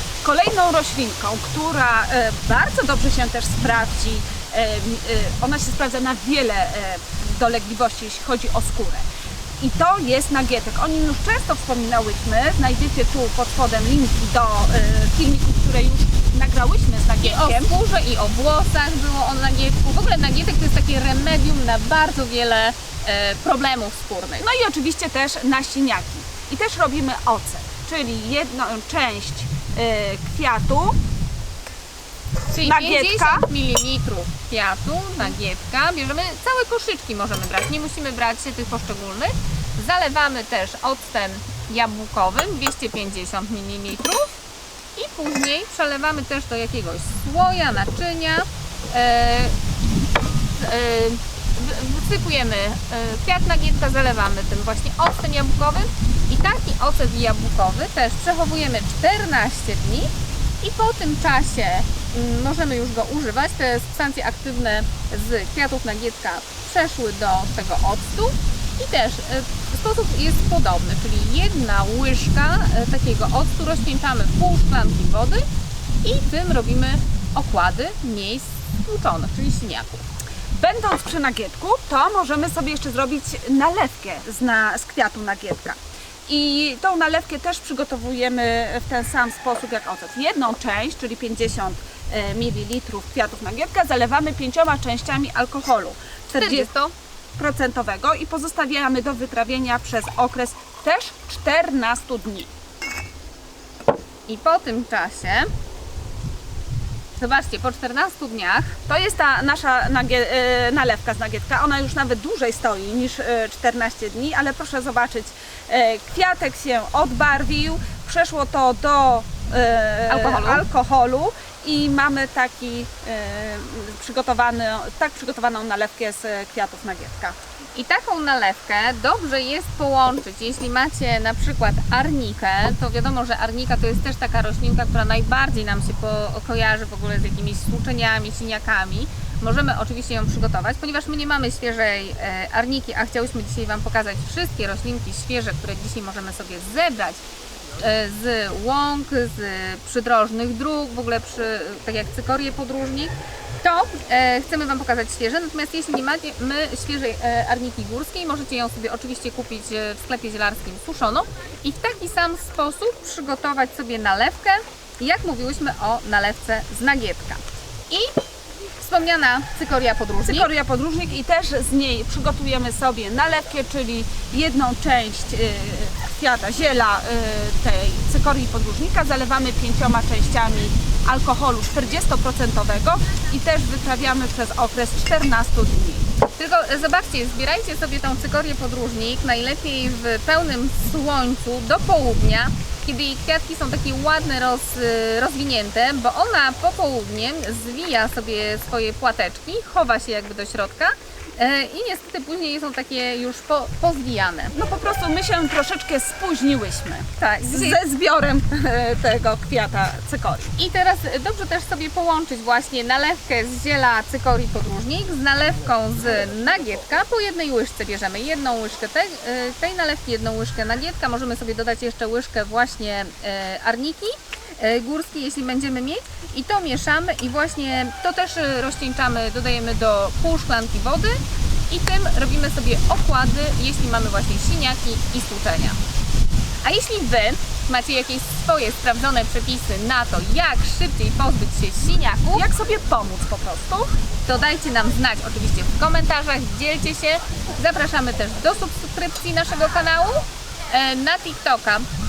Kolejną roślinką, która e, bardzo dobrze się też sprawdzi, ona się sprawdza na wiele dolegliwości, jeśli chodzi o skórę. I to jest nagietek. O nim już często wspominałyśmy. Znajdziecie tu pod spodem linki do filmików, które już nagrałyśmy z I o nagietkiem. skórze, i o włosach było o nagietku. W ogóle nagietek to jest takie remedium na bardzo wiele e, problemów skórnych. No i oczywiście też na siniaki. I też robimy ocet, czyli jedną część e, kwiatu Czyli nagietka. 50 ml kwiatu, nagietka. Bierzemy całe koszyczki możemy brać, nie musimy brać tych poszczególnych. Zalewamy też octem jabłkowym 250 ml i później przelewamy też do jakiegoś słoja, naczynia. E, e, w- wsypujemy e, kwiat nagietka, zalewamy tym właśnie octem jabłkowym i taki ocet jabłkowy też przechowujemy 14 dni i po tym czasie mm, możemy już go używać. Te substancje aktywne z kwiatów nagietka przeszły do tego octu i też sposób jest podobny, czyli jedna łyżka e, takiego octu rozcieńczamy pół szklanki wody i tym robimy okłady miejsc stłuczonych, czyli siniaków. Będąc przy nagietku, to możemy sobie jeszcze zrobić nalewkę z, na, z kwiatu nagietka. I tą nalewkę też przygotowujemy w ten sam sposób jak ocet. Jedną część, czyli 50 ml kwiatów nagietka, zalewamy pięcioma częściami alkoholu 40 40% i pozostawiamy do wytrawienia przez okres też 14 dni. i po tym czasie zobaczcie, po 14 dniach To jest ta nasza nagie, e, nalewka z nagietka. Ona już nawet dłużej stoi niż e, 14 dni, ale proszę zobaczyć, e, kwiatek się odbarwił, przeszło to do e, Alkoholu. alkoholu i mamy taki e, przygotowany, tak przygotowaną nalewkę z kwiatów nagietka. I taką nalewkę dobrze jest połączyć. Jeśli macie na przykład arnikę, to wiadomo, że arnika to jest też taka roślinka, która najbardziej nam się kojarzy w ogóle z jakimiś stłuczeniami, siniakami. Możemy oczywiście ją przygotować, ponieważ my nie mamy świeżej e, arniki, a chciałyśmy dzisiaj Wam pokazać wszystkie roślinki świeże, które dzisiaj możemy sobie zebrać z łąk, z przydrożnych dróg, w ogóle przy, tak jak cykorie podróżnik. to e, chcemy Wam pokazać świeże, natomiast jeśli nie macie my świeżej e, arniki górskiej, możecie ją sobie oczywiście kupić e, w sklepie zielarskim suszoną i w taki sam sposób przygotować sobie nalewkę, jak mówiłyśmy o nalewce z nagietka. I wspomniana cykoria podróżnik. Cykoria podróżnik i też z niej przygotujemy sobie nalewkę, czyli jedną część kwiata ziela y, tej cykorii podróżnika zalewamy pięcioma częściami alkoholu 40% i też wyprawiamy przez okres 14 dni. Tylko zobaczcie, zbierajcie sobie tą cykorię podróżnik, najlepiej w pełnym słońcu do południa, kiedy jej kwiatki są takie ładne, roz, e, rozwinięte, bo ona popołudniem zwija sobie swoje płateczki, chowa się jakby do środka i niestety później są takie już po, pozwijane. No po prostu my się troszeczkę spóźniłyśmy Tak, z- ze zbiorem tego kwiata cykorii. I teraz dobrze też sobie połączyć właśnie nalewkę z ziela cykorii podróżnik z nalewką z nagietka. Po jednej łyżce bierzemy jedną łyżkę tej, y, tej nalewki, jedną łyżkę nagietka. Możemy sobie dodać jeszcze łyżkę właśnie e, arniki e, górskiej, jeśli będziemy mieć. I to mieszamy i właśnie to też e, rozcieńczamy, dodajemy do pół szklanki wody. I tym robimy sobie okłady, jeśli mamy właśnie siniaki i stłuczenia. A jeśli Wy macie jakieś swoje sprawdzone przepisy na to, jak szybciej pozbyć się siniaków, Jak sobie pomóc po prostu? to dajcie nam znać oczywiście w komentarzach, dzielcie się. Zapraszamy też do subskrypcji naszego kanału e, na TikToka.